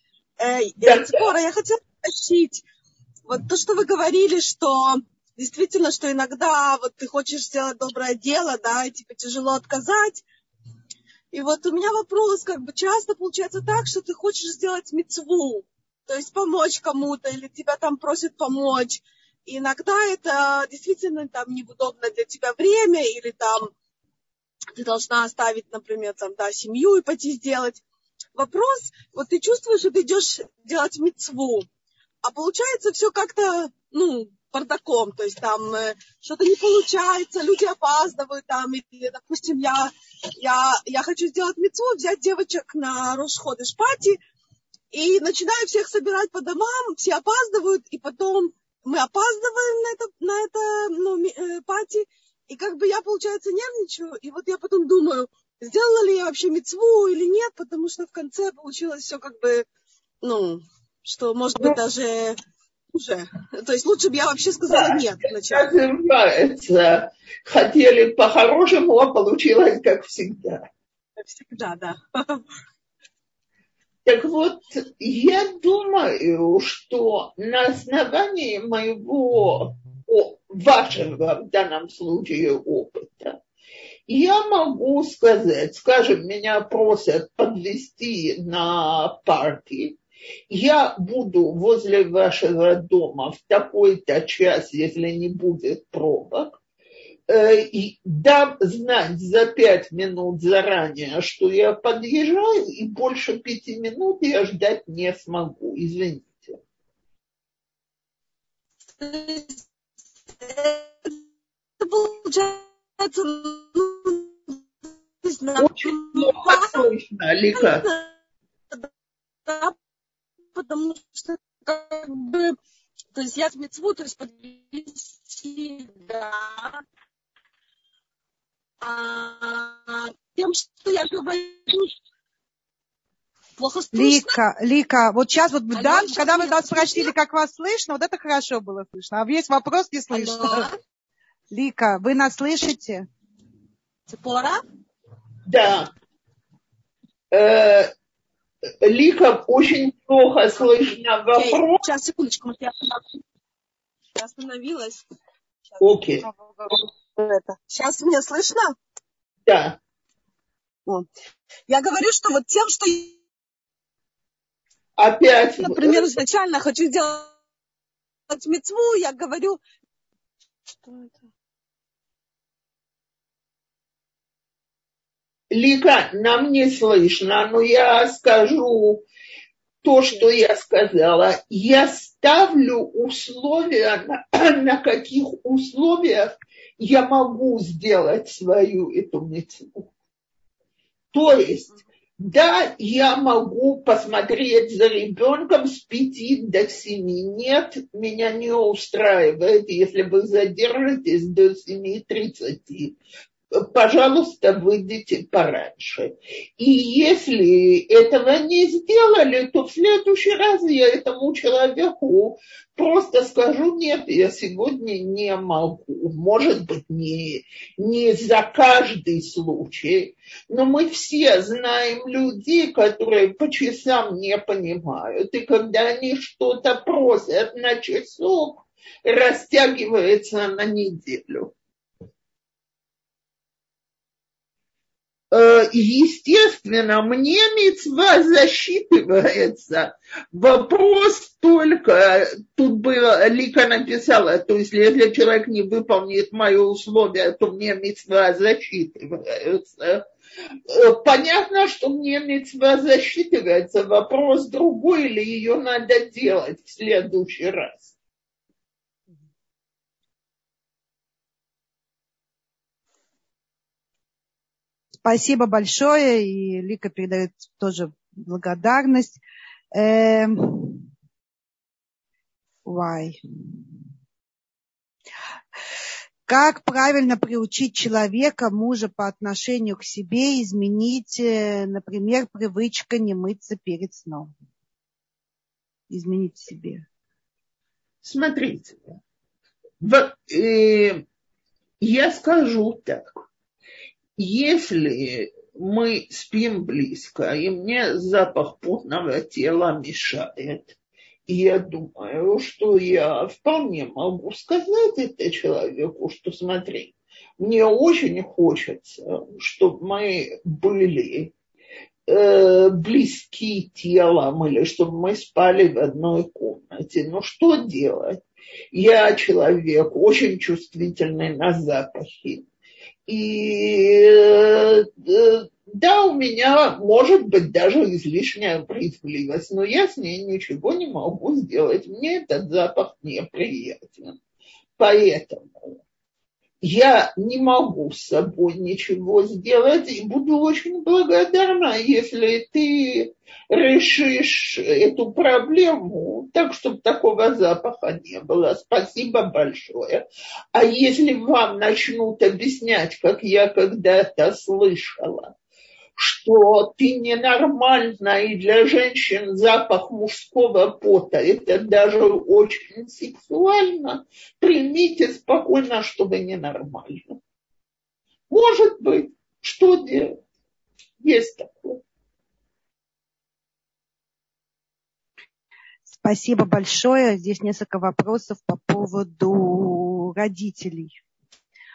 Э, да, Типора, я хотела спросить, вот то, что вы говорили, что действительно, что иногда вот ты хочешь сделать доброе дело, да, и тебе тяжело отказать. И вот у меня вопрос, как бы часто получается так, что ты хочешь сделать мецву, то есть помочь кому-то, или тебя там просят помочь. Иногда это действительно там неудобно для тебя время, или там ты должна оставить, например, там, да, семью и пойти сделать. Вопрос, вот ты чувствуешь, что ты идешь делать мецву, а получается все как-то, ну, бардаком, то есть там э, что-то не получается, люди опаздывают там, или, допустим, я, я, я хочу сделать мецву, взять девочек на Рошходы Шпати, и начинаю всех собирать по домам, все опаздывают, и потом мы опаздываем на это, на это ну, э, пати, и как бы я, получается, нервничаю, и вот я потом думаю, сделала ли я вообще мецву или нет, потому что в конце получилось все как бы, ну, что, может быть, ну, даже уже. То есть лучше бы я вообще сказала да, нет вначале. Называется, хотели по-хорошему, а получилось как всегда. Как всегда, да. Так вот, я думаю, что на основании моего, вашего в данном случае опыта, я могу сказать, скажем, меня просят подвести на парки, я буду возле вашего дома в такой-то час, если не будет пробок, и дам знать за пять минут заранее, что я подъезжаю, и больше пяти минут я ждать не смогу. Извините. Очень плохо слышно, Лика потому что как бы, то есть я в мецву, то есть подвести, да, а, тем, что я говорю, плохо слышно. Лика, Лика, вот сейчас вот, Алло, да, сейчас когда вы нас спросили, слышно? как вас слышно, вот это хорошо было слышно. А весь вопрос не слышно. Алло, Лика, вы нас слышите? Цепора? Да. Э, Лика, очень плохо слышно вопрос. Сейчас, секундочку, может, я остановилась. Окей, Это. Сейчас меня слышно? да. Я говорю, что вот тем, что Опять, например, изначально хочу сделать мецву, я говорю, что это? Лика, нам не слышно, но я скажу то, что я сказала. Я ставлю условия, на, на каких условиях я могу сделать свою эту мецву. То есть, да, я могу посмотреть за ребенком с пяти до семи. Нет, меня не устраивает, если вы задержитесь до семи тридцати пожалуйста, выйдите пораньше. И если этого не сделали, то в следующий раз я этому человеку просто скажу, нет, я сегодня не могу. Может быть, не, не за каждый случай, но мы все знаем людей, которые по часам не понимают. И когда они что-то просят на часок, растягивается на неделю. Естественно, мне мецва засчитывается. Вопрос только, тут было, Лика написала, то есть если человек не выполнит мои условия, то мне мецва засчитывается. Э, Понятно, что мне мецва засчитывается. Вопрос другой, или ее надо делать в следующий раз. Спасибо большое, и Лика передает тоже благодарность. Эм, Why? Как правильно приучить человека, мужа по отношению к себе, изменить, э, например, привычка не мыться перед сном? Изменить себе. Смотрите, в- э, я скажу так. Если мы спим близко, и мне запах потного тела мешает, я думаю, что я вполне могу сказать это человеку, что смотри, мне очень хочется, чтобы мы были э, близки телом или чтобы мы спали в одной комнате. Но что делать? Я человек очень чувствительный на запахи. И э, да, у меня может быть даже излишняя брезгливость, но я с ней ничего не могу сделать. Мне этот запах неприятен. Поэтому я не могу с собой ничего сделать и буду очень благодарна, если ты решишь эту проблему так, чтобы такого запаха не было. Спасибо большое. А если вам начнут объяснять, как я когда-то слышала, что ты ненормальна, и для женщин запах мужского пота это даже очень сексуально, примите спокойно, что вы ненормальны. Может быть, что делать? Есть такое. Спасибо большое. Здесь несколько вопросов по поводу родителей.